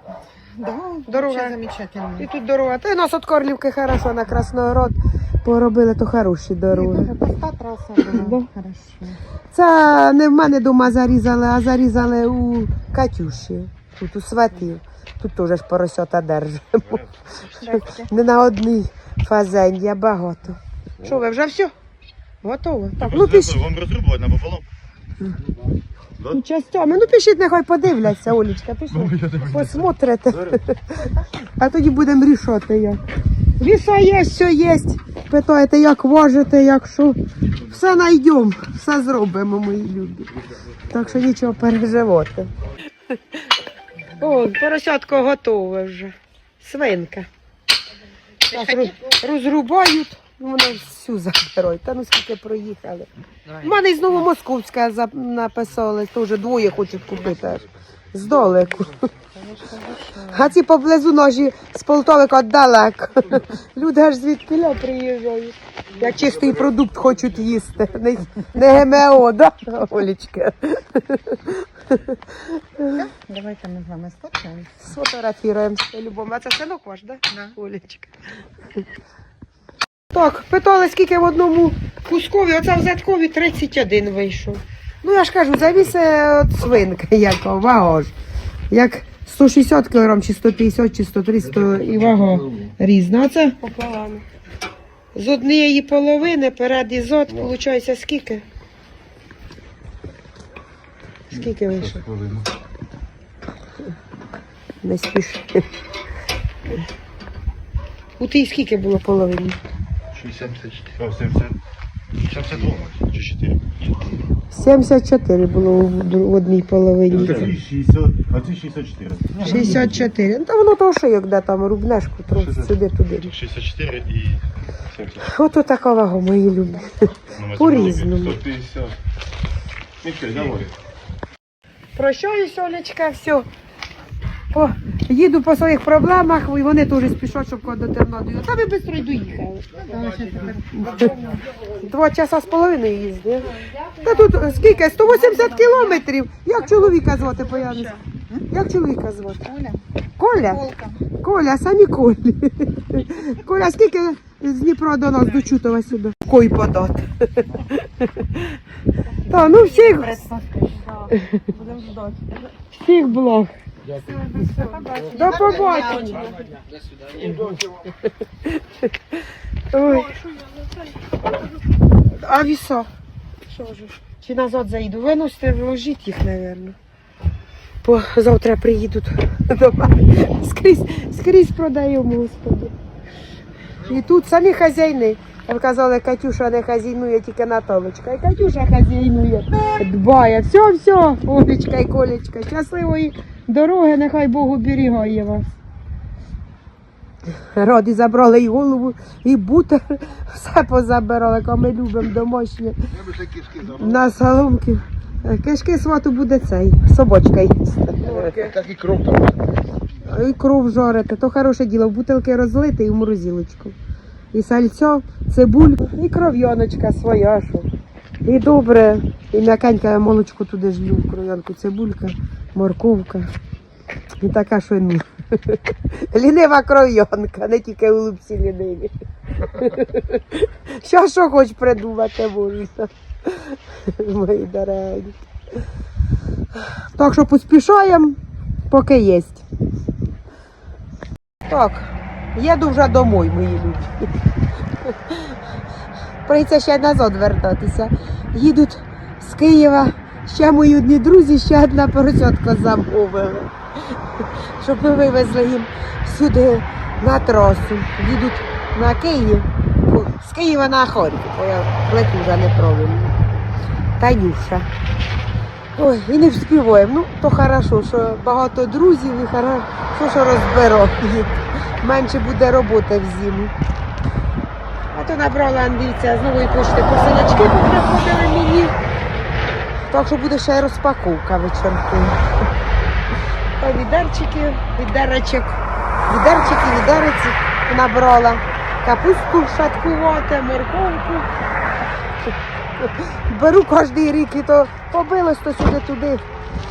Да, Дорога. І тут дорога. Та й нас от Корлівки хорошо на Красногород поробили, то хороші дороги. Траса була. Це не в мене вдома зарізали, а зарізали у Катюші. Тут у сватів. Тут теж ж поросята держимо. Не на одній фазенді, а багато. Що, ви вже все? Готово? Так, ну пішіть. Вам розрубувати на пополам? Ну, частями. Ну пишіть, нехай подивляться, Олічка, пишіть. Посмотрите. А тоді будемо рішати як. Віса є, що є. Питаєте, як важити, як що. Все знайдемо, все зробимо, мої любі. Так що нічого переживати. О, поросятко готове вже. Свинка. Так, роз- розрубають, ну, вона всю забирають. Та ну скільки проїхали. У мене знову московська написали, теж двоє хочуть купити. Здалеку. А ці поблизу ножі з Полтовика далеко. Люди аж звідки приїжджають. Як чистий продукт хочуть їсти. Не, не ГМО, да, Олічка? Давайте ми з вами сфоткаємо. Сфотографіруємося любому. А це синок ваш, да? Олечка. Так, питали, скільки в одному кускові, оце в задкові 31 вийшов. Ну я ж кажу, завісе от свинка, як вага ж. Як 160 кг, чи 150, чи 130 і вага різна. А це пополам. З однієї половини перед і зод, виходить, скільки? Скільки вийшло? Не спіши. У тій скільки було половині? 70, о, 70, 72 чи 4? 74 було в одній половині. 60, а це 64. 64. Ну, Та воно то шийок, де там рубнешку трохи сюди туди. 64 і 70. Ото така вага, мої любі. Ну, По-різному. 150. Нічого, давай. Прощаюсь, Олечка, все. По, їду по своїх проблемах, і вони теж спішать, щоб до Тернопіля. Та ви швидко доїхали. Два часа з половиною їздив. Та тут скільки? 180 кілометрів. Як чоловіка звати, поясню? Як чоловіка звати? Оля, Коля? Коля, самі Колі. Коля, скільки з Дніпра до нас до Чутова сюди? Кой подати. Та, ну всіх, Будемо ждати. всіх благ. До побачення. Ой. А віса? Що ж? Чи назад заїду? Виносите, вложіть їх, мабуть. Бо завтра приїдуть до мене. Скрізь, скрізь продаємо, господи. І тут самі хазяйни. Казали, Катюша не хазяйнує, тільки Наталочка. І Катюша хазяйнує, дбає. Все, все, Олечка і Колечка. Щасливої дороги, нехай Бог оберігає вас. Раді забрали і голову, і бутер, все позабирали, яка ми любимо домашнє. На соломки. Кишки свату буде цей, собачка їсти. Так і кров там. І кров жарити, то хороше діло, в бутилки розлити і в морозилочку. І сальцо, цибульку, і кров'яночка своя. Що. І добре, і м'якеньке я молочко туди ж лю, кров'янку, цибулька, морковка. І така, що ну. Лінива кров'янка, не тільки улипці ліниві. Що, що хоч придумати можна. Мої дорогенькі. Так що поспішаємо, поки є. Так, їду вже домой, мої любі. Прийдеться ще назад вертатися. Їдуть з Києва. Ще мої одні друзі, ще одна поросятка замовили. Щоб ми вивезли їм сюди на трасу. Їдуть на Київ. З Києва на Харків, бо я летю вже неправильно. Танюша. Ой, і не вспіваємо. Ну, то хорошо, що багато друзів і хорошо, що розбирають. Менше буде роботи в зиму. А то набрала Андрійця з нової пошти посилочки, приходили мені. Так що буде ще розпаковка вечірку. Та відерчики, відеречок, відерчики, відереці набрала. капустку шаткувати, морковку. Беру кожен рік і то побилось то сюди туди.